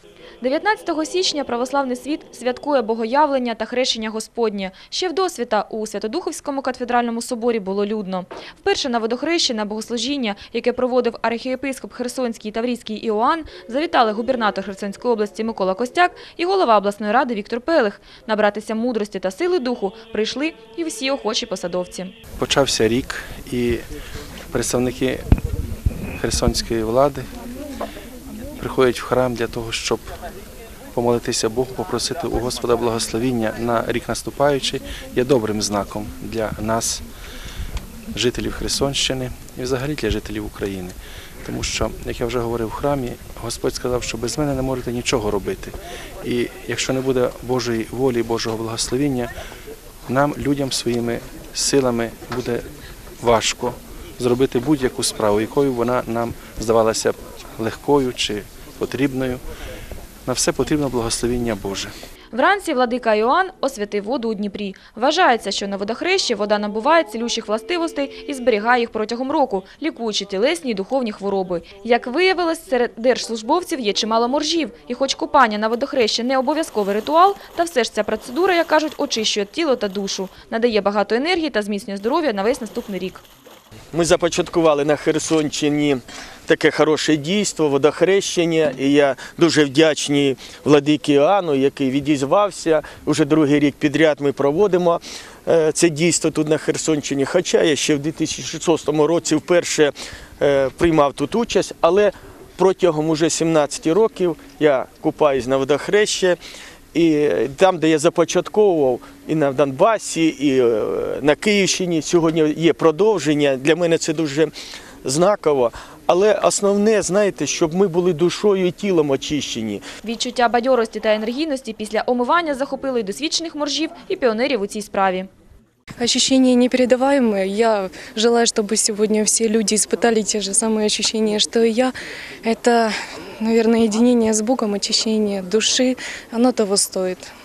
19 січня православний світ святкує Богоявлення та хрещення Господнє. Ще в досвіта у Святодуховському кафедральному соборі було людно. Вперше на водохрещі богослужіння, яке проводив архієпископ Херсонський і Таврійський Іоанн, завітали губернатор Херсонської області Микола Костяк і голова обласної ради Віктор Пелих. Набратися мудрості та сили духу прийшли і всі охочі посадовці. Почався рік, і представники херсонської влади приходять в храм для того, щоб помолитися Богу, попросити у Господа благословіння на рік наступаючий, є добрим знаком для нас, жителів Херсонщини і взагалі для жителів України. Тому що, як я вже говорив в храмі, Господь сказав, що без мене не можете нічого робити. І якщо не буде Божої волі, Божого благословіння, нам, людям своїми силами буде важко зробити будь-яку справу, якою вона нам здавалася легкою чи потрібною. На все потрібно благословіння Боже. Вранці владика Іоанн освятив воду у Дніпрі. Вважається, що на водохрещі вода набуває цілющих властивостей і зберігає їх протягом року, лікуючи тілесні і духовні хвороби. Як виявилось, серед держслужбовців є чимало моржів. І хоч купання на водохрещі не обов'язковий ритуал, та все ж ця процедура, як кажуть, очищує тіло та душу, надає багато енергії та зміцнює здоров'я на весь наступний рік. Ми започаткували на Херсонщині таке хороше дійство, водохрещення. І я дуже вдячний владикі Іоанну, який відізвався. Уже другий рік підряд ми проводимо е, це дійство тут на Херсонщині. Хоча я ще в 2006 році вперше е, приймав тут участь, але протягом уже 17 років я купаюсь на водохрещі. І е, там, де я започатковував, і на Донбасі, і е, на Київщині сьогодні є продовження. Для мене це дуже знаково. Але основне, знаєте, щоб ми були душою і тілом очищені. Відчуття бадьорості та енергійності після омивання захопили й досвідчених моржів і піонерів у цій справі. Ощущения непередаваемые. Я желаю, чтобы сегодня все люди испытали те же самые ощущения, что и я. Это наверное, единение с Богом, очищение души. Оно того стоит.